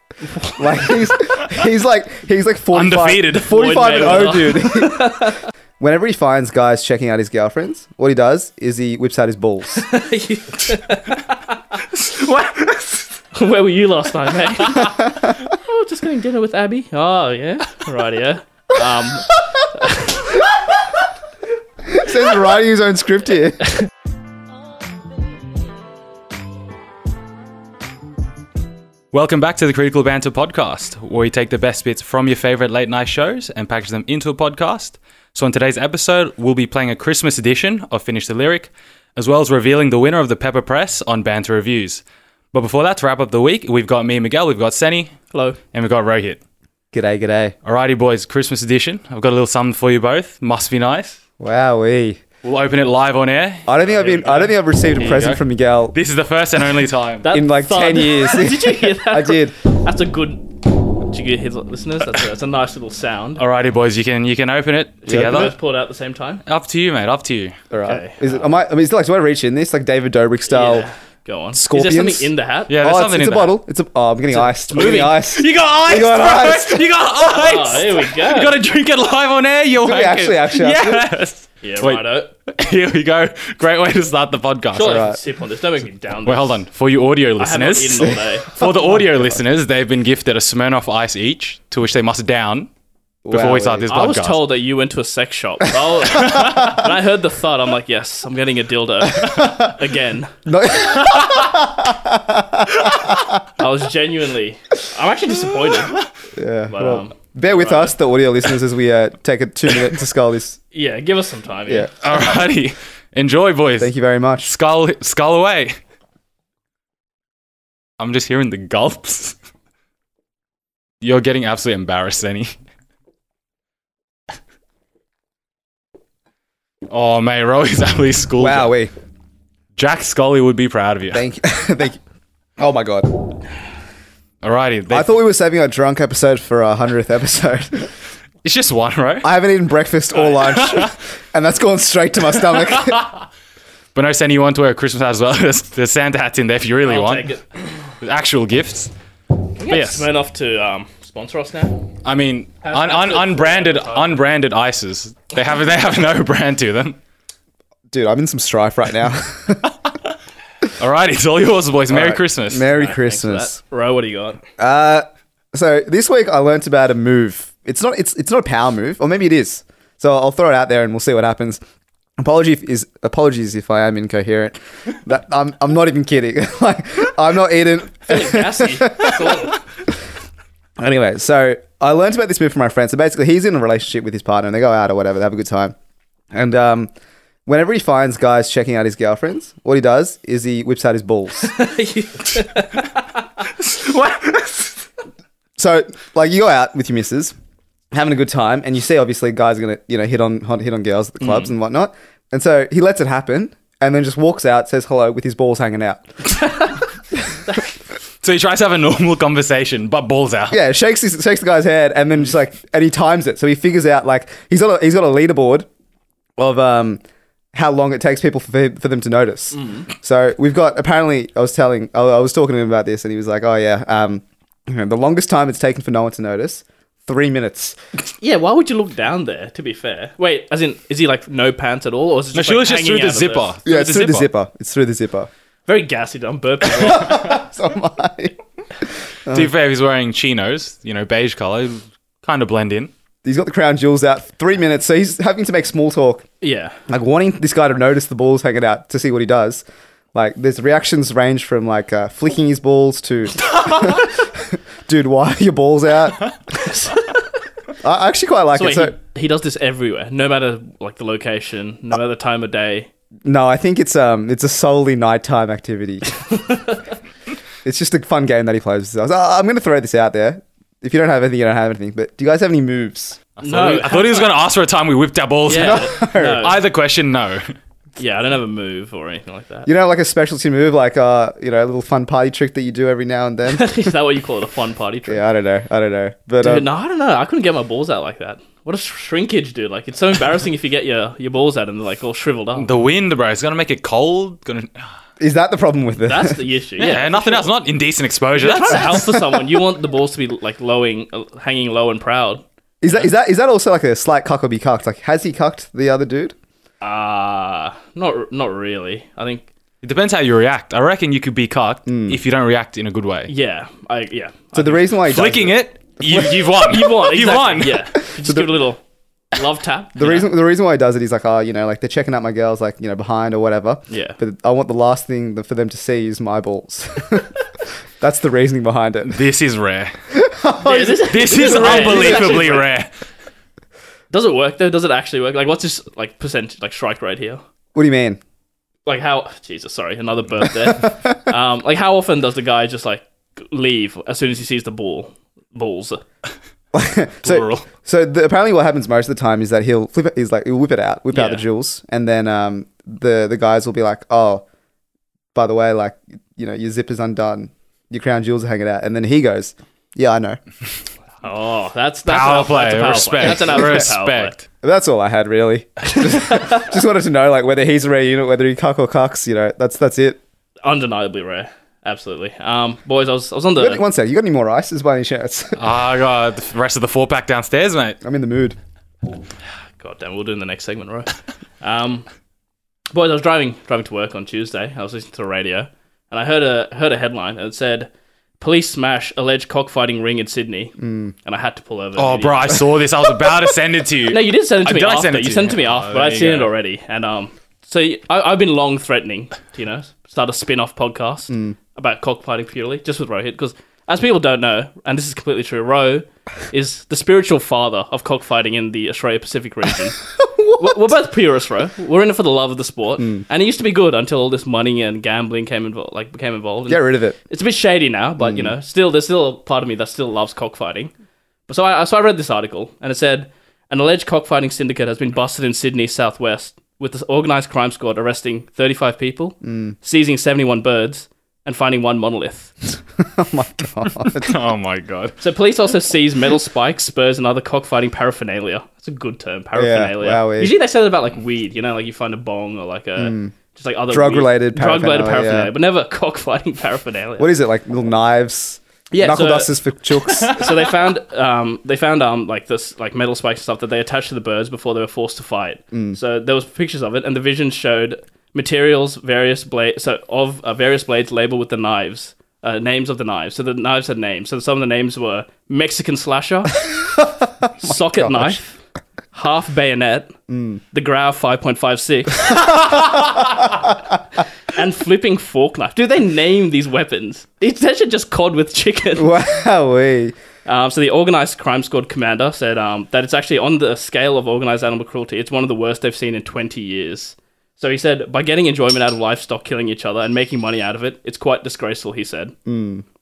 like he's, he's like he's like 45, Undefeated. 45 and Floyd 0 dude. Whenever he finds guys checking out his girlfriends, what he does is he whips out his balls. Where were you last night, mate? oh, just getting dinner with Abby. Oh, yeah. Right, yeah. Um, Says writing his own script here. Welcome back to the Critical Banter podcast, where we take the best bits from your favorite late night shows and package them into a podcast. So, in today's episode, we'll be playing a Christmas edition of Finish the Lyric, as well as revealing the winner of the Pepper Press on Banter Reviews. But before that, to wrap up the week, we've got me, Miguel, we've got Senny, hello. and we've got Rohit. G'day, g'day. Alrighty, boys, Christmas edition. I've got a little something for you both. Must be nice. Wowee. We'll open it live on air. I don't think I've been I don't think I've received a you present go. from Miguel This is the first and only time. That in like thud- 10 years. did you hear that? I did. That's a good. Did you hear that, listeners? That's a, that's a nice little sound. Alrighty, boys, you can you can open it We together. both pulled out at the same time. Up to you, mate. Up to you. All right. Okay. Is Uh, it, am I, I mean, it's like, do I reach in this? Like David Dobrik style. Yeah. Go on. Is there Oh. Scorpions? something in the hat? Yeah, Oh, there's it's- something it's, in a that. bottle. It's a. Oh, I'm getting iced. I'm getting iced. You got ice, You got bro. ice. You got ice. Oh, here we go. You got to drink it live on air. You're we actually- actually- yes. Yeah, Wait. righto. Here we go. Great way to start the podcast. Surely I Alright. can sip on this. Don't make me down. Wait, hold on. For you audio I haven't listeners, eaten all day. for the audio listeners, they've been gifted a Smirnoff Ice each, to which they must down before we start this podcast. I was told that you went to a sex shop. So I was- when I heard the thud, I'm like, yes, I'm getting a dildo again. No, I was genuinely, I'm actually disappointed. yeah. But, well, um, bear with us, the audio listeners, as we uh, take a two minute to skull this. yeah, give us some time. Yeah. Yeah. Alrighty, enjoy, boys. Thank you very much. Skull, skull away. I'm just hearing the gulps. You're getting absolutely embarrassed, Zenny. Oh, mate, Roy's absolutely schooled. Wow, Wow. we Jack Scully would be proud of you. thank you, thank you. Oh my god! Alrighty. They, I thought we were saving our drunk episode for our hundredth episode. it's just one, right? I haven't eaten breakfast or lunch, and that's gone straight to my stomach. but no, Senny, you want to wear a Christmas hat as well. There's, there's Santa hats in there if you really I'll want. take it. With Actual gifts. But yes. Smirnoff to um, sponsor us now. I mean, Have un, un, absolute- unbranded, unbranded ices. They have, they have no brand to them. Dude, I'm in some strife right now. Alrighty, it's all yours, boys. Merry Alright. Christmas. Merry Thanks for Christmas. that. Ro, what do you got? Uh, so this week I learnt about a move. It's not it's it's not a power move, or maybe it is. So I'll throw it out there and we'll see what happens. Apology if, is apologies if I am incoherent. That, I'm I'm not even kidding. like I'm not eating. Feeling gassy. Cool. Anyway, so I learnt about this move from my friend. So basically, he's in a relationship with his partner, and they go out or whatever. They have a good time, and um. Whenever he finds guys checking out his girlfriends, what he does is he whips out his balls. So, like, you go out with your missus, having a good time, and you see obviously guys are gonna, you know, hit on hot- hit on girls at the clubs and whatnot. And so he lets it happen, and then just walks out, says hello with his balls hanging out. So he tries to have a normal conversation, but balls out. Yeah, shakes his, shakes the guy's head, and then just like, and he times it. So he figures out like he's got a, he's got a leaderboard of um how long it takes people for, for them to notice. So we've got apparently I was telling I, I was talking to him about this, and he was like, oh yeah, um, you know, the longest time it's taken for no one to notice. Three minutes. yeah, why would you look down there, to be fair? Wait, as in, is he like no pants at all? Or is it No, just, she like, was just hanging through the out of zipper. this? Yeah, it's through the zipper. It's through the zipper. Very gassy, I'm burping. a lot. So am I. Uh-huh. To be fair, he's wearing chinos, you know, beige color, kind of blend in. He's got the crown jewels out. Three minutes, so he's having to make small talk, yeah. like wanting this guy to notice the balls hanging out to see what he does. Like, there's reactions range from like uh, flicking his balls to, dude, why are your balls out? I I actually quite like So it. wait, So he, he does this everywhere, no matter like the location, Uh, no matter the time of day. no, I think it's um, it's a solely nighttime activity. it's just a fun game that he plays. with us. I- "Ah, I'm going to throw this out there. If you don't have anything, you don't have anything. But do you guys have any moves? I thought he- I thought he was going to ask for a time we whipped our balls out. Yeah, no. Either question, no. yeah, I don't have a move or anything like that. You know, like a specialty move, like uh, you know, a little fun party trick that you do every now and then. Is that what you call it? A fun party trick? yeah, I don't know, I don't know, but Dude, um, no, I don't know. I couldn't get my balls out like that. What a sh- shrinkage, dude! Like it's so embarrassing if you get your, your balls out and they're like all shriveled up. The wind, bro. It's going to make it cold. Gonna... Is that the problem with this? That's the issue. Yeah, Yeah, nothing else. Not indecent exposure. You're That's trying to alpha someone. You want the balls to be like lowing, uh, hanging low and proud. is that is that is that also like a slight cuck or be cucked? Like, has he cucked the other dude? Ah, not not really. I think It depends how you react. I reckon you could be cocked if you don't react in a good way. yeah. I yeah. So the reason why he does Flicking it, you, you've won. you won. Exactly. You've won. Yeah. You just give it a little love tap. The reason the reason why he does it, he's like, oh, you know, like they're checking out my girls, like you know, behind or whatever. Yeah. But I want the last thing th- for them to see is my balls. That's the reasoning behind it. This is rare. Yeah, this, This rare. is This actually unbelievably rare. rare. Does it work though? Does it actually work? Like, what's this like percentage like strike rate here? What do you mean? Like how? Jesus, sorry, another burp there. um, like how often does the guy just like leave as soon as he sees the ball? Balls. So, Plural. so the, apparently, what happens most of the time is that he'll flip it. He's like, he'll whip it out, whip out Yeah. the jewels, and then um, the the guys will be like, oh, by the way, like you know, your zip is undone, your crown jewels are hanging out, and then he goes, yeah, I know. Oh, that's that's Power enough- play. That's a power respect. Play. That's an absolute power play. respect. That's all I had really. just, just wanted to know like whether he's a rare unit, whether he cuck or cucks. You know, that's that's it. Undeniably rare. Absolutely. Um, boys, I was I was on You got- the One sec, you got any more ices by any chance? Ah, God. The rest of the four pack downstairs, mate. I'm in the mood. God damn, we'll do it in the next segment, right? um, boys, I was driving driving to work on Tuesday. I was listening to the radio, and I heard a heard a headline, and it said, "Police smash alleged cockfighting ring in Sydney," mm. and I had to pull over. Oh, immediately. bro, I saw this. I was about to send it to you. No, you did send it to Uh, me did I after. send it to you you? sent it to me after, Oh, but there I'd you seen it go. already. And um, so y- I, have been long threatening to you know start a spin-off podcast Hmm. about cockfighting purely, just with Rohit, because as people don't know, and this is completely true, Ro is the spiritual father of cockfighting in the Australia Pacific region. We're- We're both purists, bro. We're in it for the love of the sport, Hmm. and it used to be good until all this money and gambling came involved, like became involved. And Get rid of it. it's a bit shady now, but you know, still there's still a part of me that still loves cockfighting. But so I so I read this article and it said an alleged cockfighting syndicate has been busted in Sydney southwest with this organized crime squad arresting 35 people, seizing 71 birds, and finding one monolith. Oh my god. Oh, my God. So police also seized metal spikes, spurs, and other cockfighting paraphernalia. That's a good term, paraphernalia. wowee. Usually they say that about like weed, you know, like you find a bong or like a just like other Drug-related drug related paraphernalia, paraphernalia, yeah. but never cockfighting paraphernalia. what is it like? Little knives. Yeah, Knuckle so- dusters for chooks. so they found um, they found um, like this like metal spikes and stuff that they attached to the birds before they were forced to fight. So there was pictures of it, and the vision showed materials various blade so of uh, various blades labeled with the knives. Uh, names of the knives. So the knives had names. So some of the names were Mexican slasher, socket knife, half bayonet, the Grau 5.56, and flipping fork knife. Do they name these weapons? It's actually just cod with chicken. Wowee. Um, so the organized crime squad commander said um, that it's actually on the scale of organized animal cruelty. It's one of the worst they've seen in 20 years. So he said, by getting enjoyment out of livestock killing each other and making money out of it, it's quite disgraceful. He said, mm.